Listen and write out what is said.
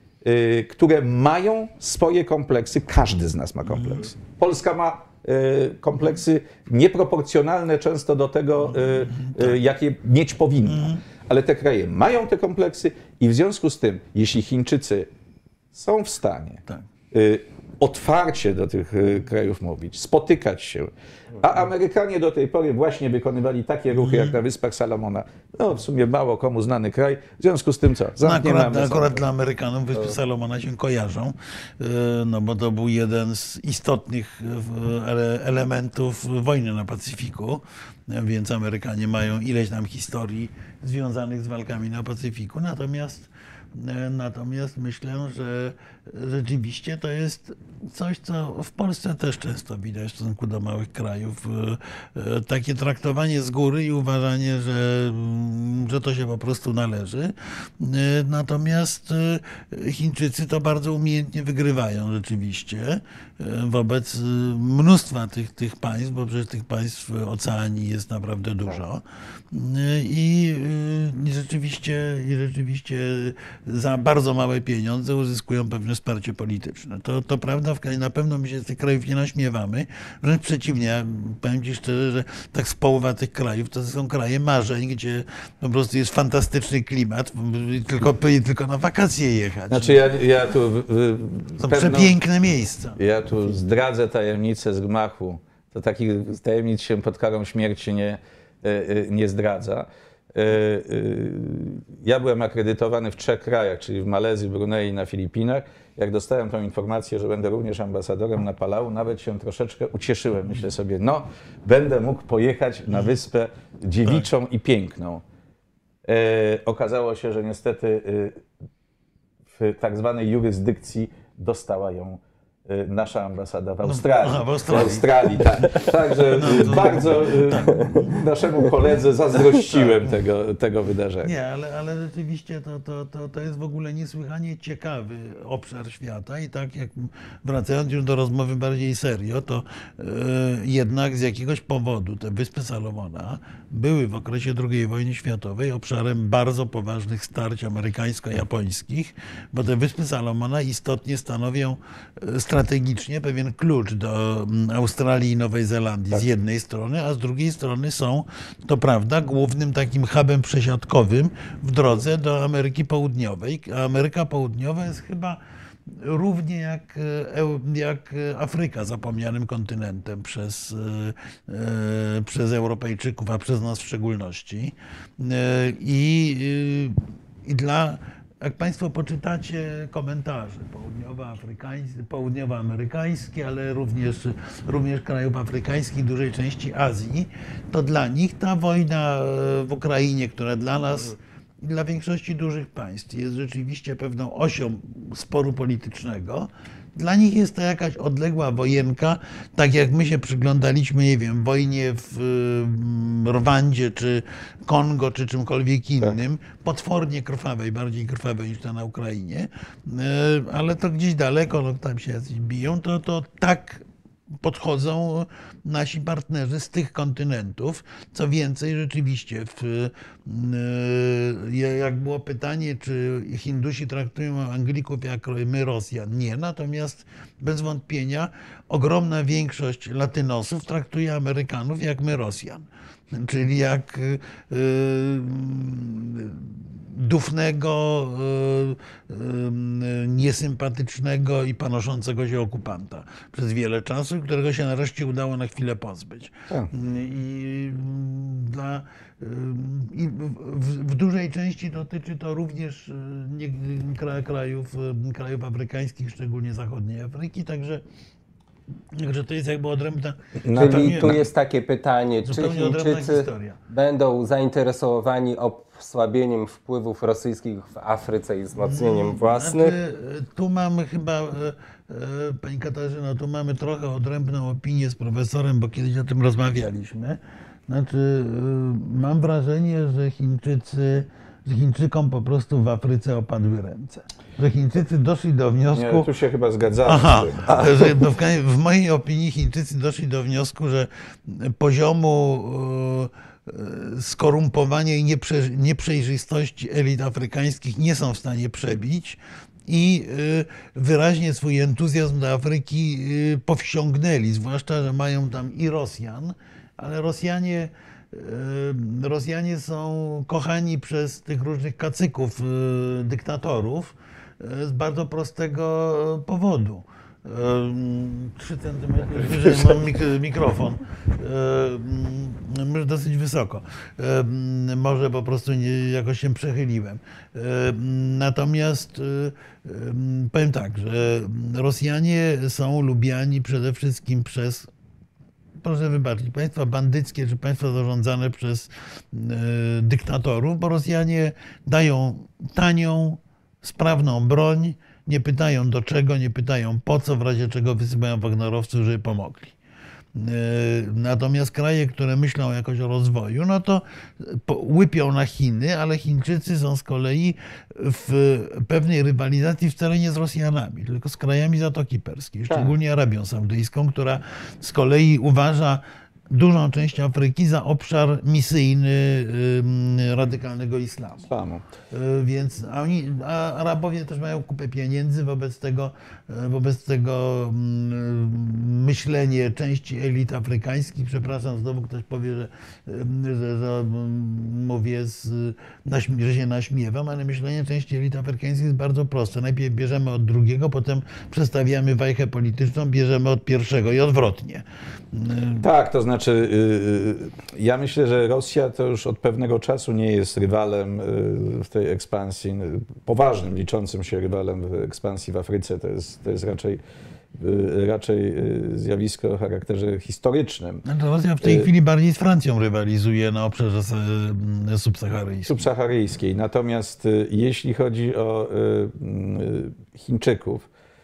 y, które mają swoje kompleksy. Każdy z nas ma kompleksy. Polska ma y, kompleksy nieproporcjonalne często do tego, y, y, jakie mieć powinna. Ale te kraje mają te kompleksy i w związku z tym, jeśli Chińczycy są w stanie Tak. Otwarcie do tych y, krajów mówić, spotykać się, a Amerykanie do tej pory właśnie wykonywali takie ruchy jak na Wyspach Salomona, no w sumie mało komu znany kraj, w związku z tym co, No akurat, akurat dla Amerykanów Wyspy Salomona się kojarzą, e, no bo to był jeden z istotnych ele- elementów wojny na Pacyfiku, więc Amerykanie mają ileś tam historii związanych z walkami na Pacyfiku. Natomiast, e, natomiast myślę, że rzeczywiście to jest coś, co w Polsce też często widać w stosunku do małych krajów. E, e, Takie traktowanie z góry i uważanie, że, mm, że to się po prostu należy. E, Natomiast Chińczycy to bardzo umiejętnie wygrywają rzeczywiście wobec mnóstwa tych, tych państw, bo przecież tych państw oceanii jest naprawdę dużo. I, i rzeczywiście, i rzeczywiście za bardzo małe pieniądze uzyskują pewne wsparcie polityczne. To, to prawda, na pewno my się z tych krajów nie naśmiewamy. Wręcz przeciwnie, ja powiem Ci szczerze, że tak z połowa tych krajów to są kraje marzeń, gdzie po prostu jest fantastyczny klimat, i tylko, i tylko na wakacje jechać. Znaczy ja, ja tu w- w- są pewną- przepiękne miejsca. Ja tu zdradzę tajemnicę z gmachu. To takich tajemnic się pod karą śmierci nie, e, nie zdradza. Ja byłem akredytowany w trzech krajach, czyli w Malezji, Brunei i na Filipinach. Jak dostałem tą informację, że będę również ambasadorem na Palau, nawet się troszeczkę ucieszyłem. Myślę sobie, no, będę mógł pojechać na wyspę dziewiczą i piękną. E, okazało się, że niestety e, w tak zwanej jurysdykcji dostała ją y, nasza ambasada w Australii. aha, w Australii. W Australii, tak. Także y, bardzo y, naszemu koledze zazdrościłem tego, tego wydarzenia. Nie, ale, ale rzeczywiście to, to, to, to jest w ogóle niesłychanie ciekawy obszar świata i tak jak wracając już do rozmowy bardziej serio, to e, jednak z jakiegoś powodu te Wyspy Salomona były w okresie II wojny światowej obszarem bardzo poważnych starć amerykańsko-japońskich, bo te Wyspy Salomona istotnie stanowią e, strategicznie pewien klucz do mm, Australii i Nowej Zelandii z jednej strony, a z drugiej strony są, to prawda, głównym takim hubem przesiadkowym w drodze do Ameryki Południowej. A Ameryka Południowa jest chyba równie jak, e, jak Afryka zapomnianym kontynentem przez, e, e, przez Europejczyków, a przez nas w szczególności. I, i dla jak Państwo poczytacie komentarze południowoamerykańskie, ale również, również krajów afrykańskich, dużej części Azji, to dla nich ta wojna e, w Ukrainie, która dla nas dla większości dużych państw jest rzeczywiście pewną osią sporu politycznego. Dla nich jest to jakaś odległa wojenka, tak jak my się przyglądaliśmy, nie wiem, wojnie w y, Rwandzie, czy Kongo, czy czymkolwiek innym, potwornie krwawej, bardziej krwawej niż ta na Ukrainie, Y, ale to gdzieś daleko, no, tam się jacyś biją, to, to tak podchodzą nasi partnerzy z tych kontynentów. Co więcej, rzeczywiście, w, y, jak było pytanie, czy Hindusi traktują Anglików jak my Rosjan, nie. Natomiast bez wątpienia ogromna większość Latynosów traktuje Amerykanów jak my Rosjan. Czyli jak y, y, dufnego, y, niesympatycznego i panoszącego się okupanta przez wiele czasu, którego się nareszcie udało na chwilę pozbyć. Tak. I, dla, i w, w dużej części dotyczy to również nie, kra- krajów, krajów afrykańskich, szczególnie zachodniej Afryki, także, także to jest jakby odrębna. Czyli zupełnie- tu jest takie pytanie, czy Chińczycy będą zainteresowani osłabieniem wpływów rosyjskich w Afryce i wzmocnieniem własnych? Znaczy, tu mamy chyba, e, e, Pani Katarzyno, tu mamy trochę odrębną opinię z profesorem, bo kiedyś o tym rozmawialiśmy. Znaczy, e, mam wrażenie, że Chińczycy, że Chińczykom po prostu w Afryce opadły ręce. Że Chińczycy doszli do wniosku. Nie, tu się chyba zgadzamy. Aha, że no w, w mojej opinii Chińczycy doszli do wniosku, że poziomu e, e, skorumpowania i nieprze, nieprzejrzystości elit afrykańskich nie są w stanie przebić i e, wyraźnie swój entuzjazm do Afryki powściągnęli, zwłaszcza, że mają tam i Rosjan, ale Rosjanie Rosjanie są kochani przez tych różnych kacyków, dyktatorów z bardzo prostego powodu. Em, Trzy centymetry wyżej mam mik- mikrofon. Może dosyć wysoko. Może po prostu nie, jakoś się przechyliłem. Em, Natomiast em, powiem tak, że Rosjanie są lubiani przede wszystkim przez proszę wybaczyć, państwa bandyckie czy państwa zarządzane przez e, dyktatorów, bo Rosjanie dają tanią, sprawną broń, nie pytają do czego, nie pytają po co, w razie czego wysyłają Wagnerowców, żeby pomogli. E, Natomiast kraje, które myślą jakoś o rozwoju, no to po- łypią na Chiny, ale Chińczycy są z kolei w pewnej rywalizacji wcale nie z Rosjanami, tylko z krajami Zatoki Perskiej, szczególnie Arabią Saudyjską, która z kolei uważa dużą część Afryki za obszar misyjny radykalnego islamu. Samo. Y, Więc a oni, a Arabowie też mają kupę pieniędzy, wobec tego, y, wobec tego myślenie części elit afrykańskich, przepraszam, znowu ktoś powie, że, że, że mówię, z, że się naśmiewam, ale myślenie części elit afrykańskich jest bardzo proste. Najpierw bierzemy od drugiego, potem przestawiamy wajchę polityczną, bierzemy od pierwszego i odwrotnie. Y, Tak, to znaczy, y, y, ja myślę, że Rosja to już od pewnego czasu nie jest rywalem y, w tej ekspansji, poważnym, liczącym się rywalem w ekspansji w Afryce. To jest, to jest raczej, raczej zjawisko o charakterze historycznym. Znaczy Rosja w tej chwili bardziej z Francją rywalizuje na obszarze subsaharyjskim. subsaharyjskiej. Natomiast jeśli chodzi o Chińczyków,